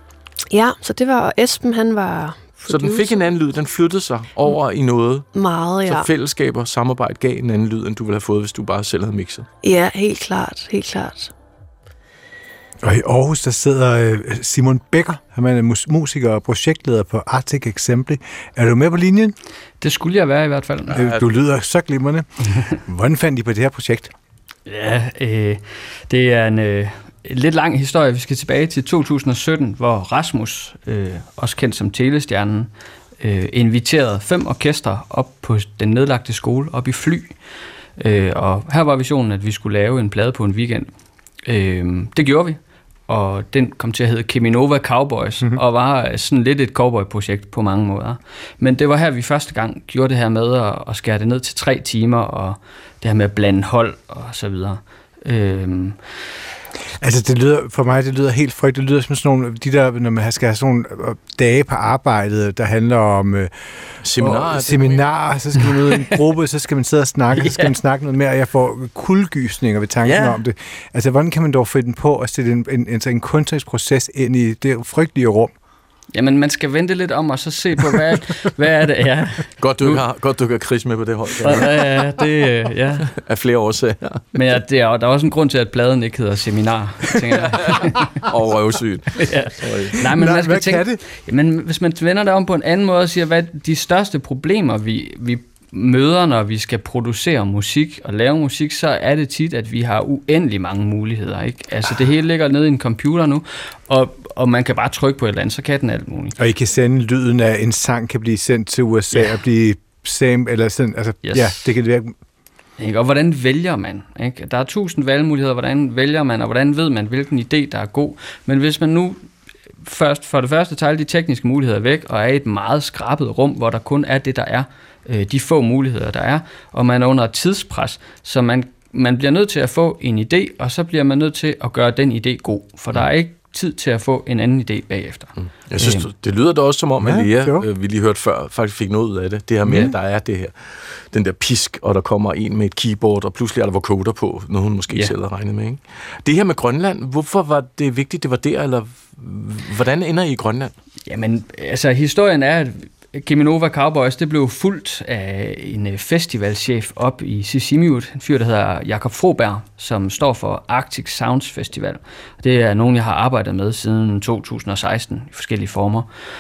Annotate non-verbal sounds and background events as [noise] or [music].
ja, så det var, og Esben han var Så den fik en anden lyd. Den flyttede sig over i noget. meget, Så ja. fællesskab og samarbejde gav en anden lyd, end du ville have fået, hvis du bare selv havde mixet. Ja, helt klart, helt klart. og i Aarhus, der sidder øh, Simon Becker. Han er mus- musiker og projektleder på Arctic Assembly. Er du med på linjen? Det skulle jeg være i hvert fald. Du lyder så glimrende. [laughs] Hvordan fandt I på det her projekt? Ja, øh, det er en øh, lidt lang historie. Vi skal tilbage til 2017, hvor Rasmus, øh, også kendt som Telestjernen, øh, inviterede fem orkestre op på den nedlagte skole op i Fly. Øh, og her var visionen, at vi skulle lave en plade på en weekend. Øh, det gjorde vi, og den kom til at hedde Keminova Cowboys, mm-hmm. og var sådan lidt et cowboy-projekt på mange måder. Men det var her, vi første gang gjorde det her med at, at skære det ned til tre timer, og det her med at blande hold og så videre. Øhm, Altså, det lyder, for mig, det lyder helt frygt. Det lyder som sådan nogle, de der, når man skal have sådan nogle øh, dage på arbejdet, der handler om øh, Seminarer. og seminarer, så skal man ud i en [laughs] gruppe, så skal man sidde og snakke, så skal Ja. man snakke noget mere, og jeg får kuldgysninger ved tanken Ja. om det. Altså, hvordan kan man dog finde på at sætte en, en, en, en kunstnerisk proces ind i det frygtelige rum? Jamen, man skal vente lidt om og så se på, hvad, [laughs] hvad er det er. Godt, du ikke har, godt, du ikke har Chris med på det hold. Og, Ja. øh, det, øh, ja. [laughs] Af flere årsager. Men ja, det er, der er også en grund til, at bladen ikke hedder seminar, tænker jeg. [laughs] Og røvsygt. ja. Sorry. Nej, men Nej, man skal hvad tænke, kan det? Jamen, hvis man vender det om på en anden måde og siger, hvad er de største problemer, vi, vi møder, når vi skal producere musik og lave musik, så er det tit, at vi har uendelig mange muligheder. Ikke? Altså, det hele ligger nede i en computer nu, og, og man kan bare trykke på et eller andet, så kan den alt muligt. Og I kan sende lyden af, en sang kan blive sendt til USA Ja. og blive sam, eller sådan, altså, Yes. ja, det kan virke Ikke? Og hvordan vælger man? Ikke? Der er tusind valgmuligheder, hvordan vælger man, og hvordan ved man, hvilken idé, der er god. Men hvis man nu først, for det første tager alle de tekniske muligheder væk, og er i et meget skrabet rum, hvor der kun er det, der er, øh, de få muligheder, der er, og man er under tidspres, så man, man bliver nødt til at få en idé, og så bliver man nødt til at gøre den idé god, for der er ikke tid til at få en anden idé bagefter. Mm. Jeg synes, det lyder da også som om, at Ja, Lea, øh, vi lige hørte før, faktisk fik noget ud af det. Det her med, Ja. at der er det her, den der pisk, og der kommer en med et keyboard, og pludselig er der vocoder på, noget hun måske Ja. selv har regnet med. Ikke? Det her med Grønland, hvorfor var det vigtigt, det var der, eller hvordan ender I i Grønland? Jamen, altså historien er, at Keminova Cowboys, det blev fuldt af en øh, festivalchef op i Sisimiut, en fyr, der hedder Jakob Froberg, som står for Arctic Sounds Festival. Det er nogen, jeg har arbejdet med siden 2016 i forskellige former.